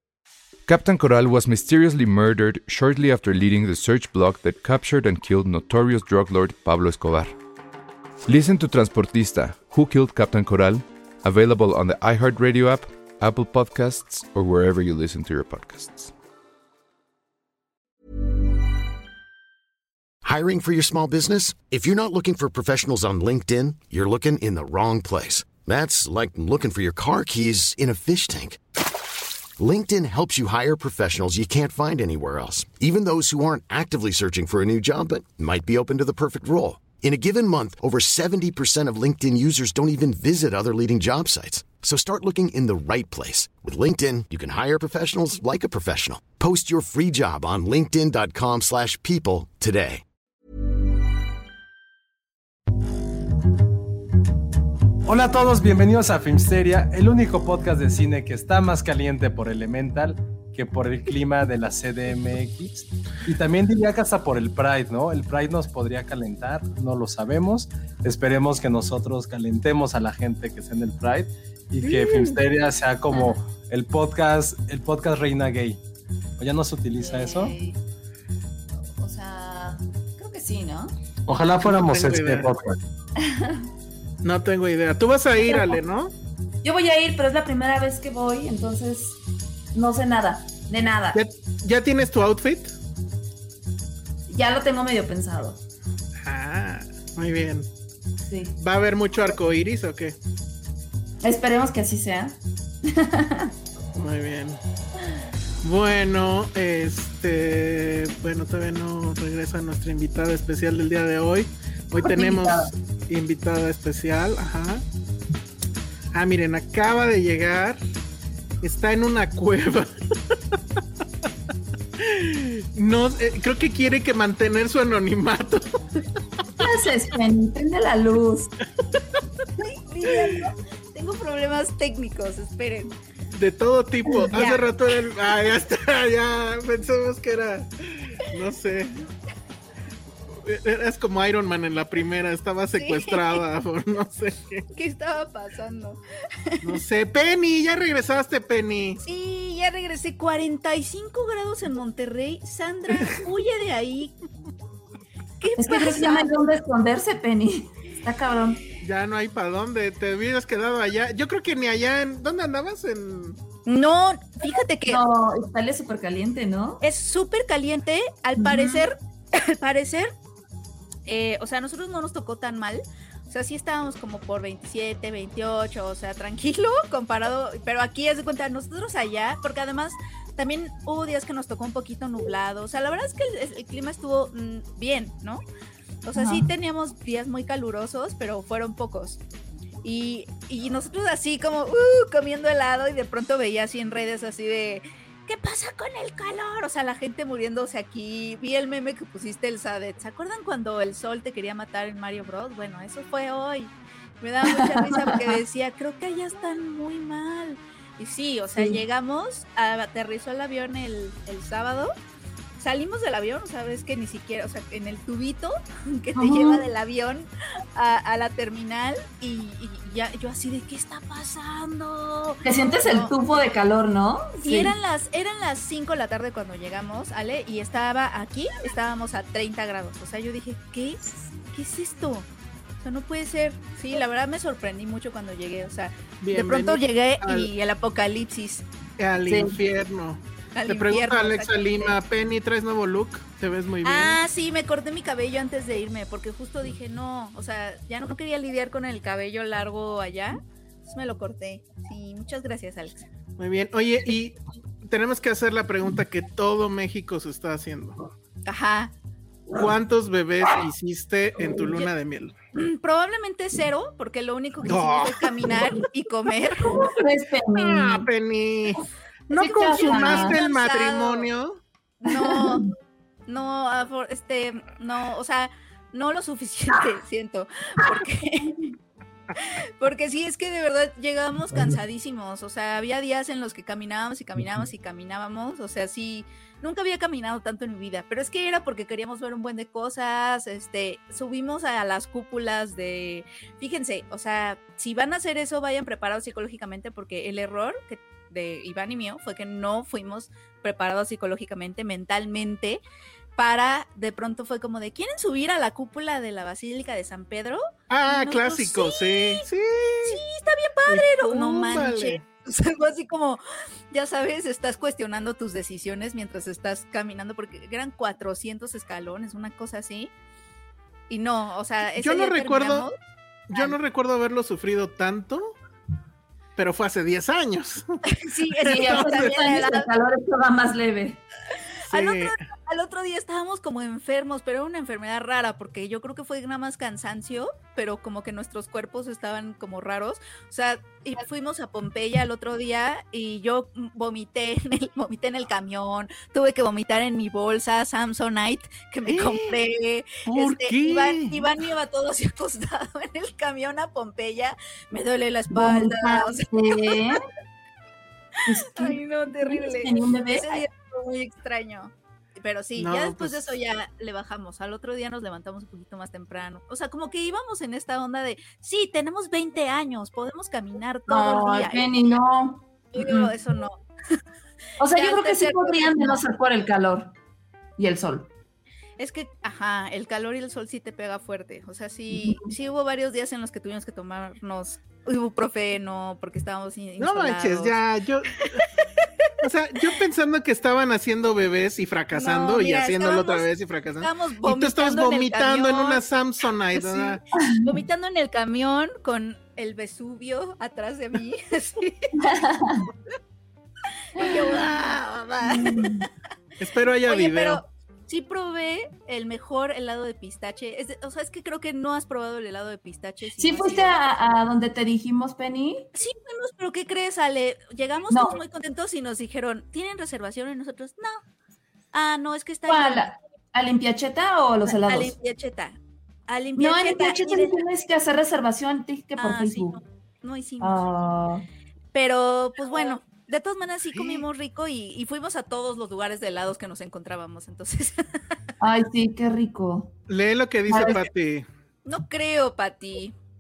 Captain Coral was mysteriously murdered shortly after leading the search block that captured and killed notorious drug lord Pablo Escobar. Listen to Transportista Who Killed Captain Coral? Available on the iHeartRadio app, Apple Podcasts, or wherever you listen to your podcasts. Hiring for your small business? If you're not looking for professionals on LinkedIn, you're looking in the wrong place. That's like looking for your car keys in a fish tank. LinkedIn helps you hire professionals you can't find anywhere else, even those who aren't actively searching for a new job but might be open to the perfect role. In a given month, over 70% of LinkedIn users don't even visit other leading job sites. So start looking in the right place. With LinkedIn, you can hire professionals like a professional. Post your free job on linkedin.com slash people today. Hola a todos, bienvenidos a Filmsteria, el único podcast de cine que está más caliente por Elemental que por el clima de la CDMX. Y también diría que hasta por el Pride, ¿no? El Pride nos podría calentar, no lo sabemos. Esperemos que nosotros calentemos a la gente que está en el Pride y que Filmsteria sea como el podcast, el podcast Reina Gay. ¿O ya no se utiliza eso? O sea, creo que sí, ¿no? Ojalá fuéramos este podcast. No tengo idea. Tú vas a ir, Ale, ¿no? Yo voy a ir, pero es la primera vez que voy, entonces no sé nada, de nada. ¿Ya, ya tienes tu outfit? Ya lo tengo medio pensado. Ah, muy bien. Sí. ¿Va a haber mucho arco iris o qué? Esperemos que así sea. Muy bien. Bueno, este. Bueno, todavía no regresa nuestra invitada especial del día de hoy. Hoy tenemos invitada. invitada especial, ajá. Ah, miren, acaba de llegar. Está en una cueva. No, eh, creo que quiere que mantener su anonimato. ¿Qué haces, Penny? Prende la luz. Tengo problemas técnicos, esperen. De todo tipo. Ya. Hace rato era el- Ah, ya está, ya. Pensamos que era. No sé. Eras como Iron Man en la primera, estaba secuestrada por no sé qué. ¿Qué estaba pasando? No sé. Penny, ya regresaste, Penny. Sí, ya regresé. 45 grados en Monterrey. Sandra, huye de ahí. ¿Qué Es que creo que ya no hay dónde esconderse, Penny. Está cabrón. Ya no hay para dónde. Te hubieras quedado allá. Yo creo que ni allá en. ¿Dónde andabas? En. No, fíjate que No, Italia es súper caliente, ¿no? es súper caliente. Al parecer, al parecer, eh, o sea, a nosotros no nos tocó tan mal. O sea, sí estábamos como por 27, 28, o sea, tranquilo comparado. Pero aquí es de cuenta, nosotros allá, porque además también hubo días que nos tocó un poquito nublado. O sea, la verdad es que el, el clima estuvo mm, bien, ¿no? O sea, sí teníamos días muy calurosos, pero fueron pocos. Y, y nosotros así como uh, comiendo helado y de pronto veía así en redes así de, ¿qué pasa con el calor? O sea, la gente muriéndose aquí. Vi el meme que pusiste el Sadet. ¿Se acuerdan cuando el sol te quería matar en Mario Bros? Bueno, eso fue hoy. Me daba mucha risa porque decía, creo que allá están muy mal. Y sí, o sea, Sí. llegamos, aterrizó el avión el, el sábado. Salimos del avión, o sea, ves que ni siquiera, o sea, en el tubito que te Ajá. lleva del avión a, a la terminal y, y ya yo así de, ¿qué está pasando? Te sientes el No. tufo de calor, ¿no? Y eran las eran las 5 de la tarde cuando llegamos, Ale, y estaba aquí, estábamos a 30 grados. O sea, yo dije, ¿qué? ¿Qué es esto? O sea, no puede ser. Sí, la verdad me sorprendí mucho cuando llegué. O sea, de pronto llegué al- y el apocalipsis. Al Sí. infierno. Al Te pregunta Alexa. Lima, Penny, ¿traes nuevo look? Te ves muy bien. Ah, sí, me corté mi cabello antes de irme, porque justo dije, no, o sea, ya no quería lidiar con el cabello largo allá. Entonces me lo corté. Sí, muchas gracias, Alexa. Muy bien. Oye, y tenemos que hacer la pregunta que todo México se está haciendo. Ajá. ¿Cuántos bebés hiciste en tu luna de miel? Probablemente cero, porque lo único que No. hicimos es caminar y comer. Es Penny. Ah, Penny. ¿No Sí, consumaste el matrimonio? No, no, este, no, o sea, no lo suficiente, siento, porque Porque sí, es que de verdad llegábamos cansadísimos. O sea, había días en los que caminábamos y caminábamos y caminábamos. O sea, sí, nunca había caminado tanto en mi vida. Pero es que era porque queríamos ver un buen de cosas. Este, subimos a las cúpulas de. Fíjense, o sea, si van a hacer eso, vayan preparados psicológicamente, porque el error que de Iván y mío fue que no fuimos preparados psicológicamente, mentalmente, para de pronto fue como de ¿quieren subir a la cúpula de la Basílica de San Pedro? Ah, clásico, sí. Sí. Sí, está bien padre, no, no Túmbale. manches. O sea, algo así como, ya sabes, estás cuestionando tus decisiones mientras estás caminando, porque eran 400 escalones, una cosa así. Y no, o sea, ese Yo no recuerdo, yo no recuerdo haberlo sufrido tanto, pero fue hace 10 años. Sí, es Sí, que hace también 10 años era- el calor estaba más leve. Al otro, al otro día estábamos como enfermos, pero era una enfermedad rara, porque yo creo que fue nada más cansancio, pero como que nuestros cuerpos estaban como raros. O sea, y fuimos a Pompeya el otro día y yo vomité en el, vomité en el camión, tuve que vomitar en mi bolsa Samsonite que me ¿Eh? compré. ¿Por Este, qué? Iván, Iván me iba todo así acostado en el camión a Pompeya, me duele la espalda. o sea, ¿Vomitaste? Es que ay, no, terrible. tenía un bebé. Ese día muy extraño. Pero sí, No, ya después pues- de eso ya le bajamos. Al otro día nos levantamos un poquito más temprano. O sea, como que íbamos en esta onda de, sí, tenemos 20 años, podemos caminar todo No, el día. Penny, no. Yo digo, eso no. O sea, Ya yo creo que sí podrían de no ser por el calor y el sol. Es que, ajá, el calor y el sol sí te pega fuerte. O sea, sí, sí hubo varios días en los que tuvimos que tomarnos ibuprofeno porque estábamos in- No manches, ya, yo. O sea, yo pensando que estaban haciendo bebés y fracasando No, y mira, haciéndolo otra vez y fracasando. Y tú estabas vomitando en una Samsonite, Sí. vomitando en el camión con el Vesubio atrás de mí. así. Y yo, "Ah, mamá". Espero haya Oye, video. pero sí probé el mejor helado de pistache. Es o sea, es que creo que no has probado el helado de pistache. si ¿Sí no fuiste a, a donde te dijimos, Penny? Sí, fuimos, pero ¿qué crees, Ale? Llegamos No. todos muy contentos y nos dijeron, ¿tienen reservación? Y nosotros, no. Ah, no, es que está ¿Cuál? lleno". ¿A, a Limpiacheta o los A helados? Limpiacheta. A No, en Limpiacheta tienes que hacer reservación, te dije que por Ah, sí, Facebook. no, no hicimos. Ah, Pero, pues bueno, de todas maneras sí comimos rico y, y fuimos a todos los lugares de helados que nos encontrábamos. Entonces, ay, sí, qué rico. Lee lo que dice. Pati. no creo, Pati.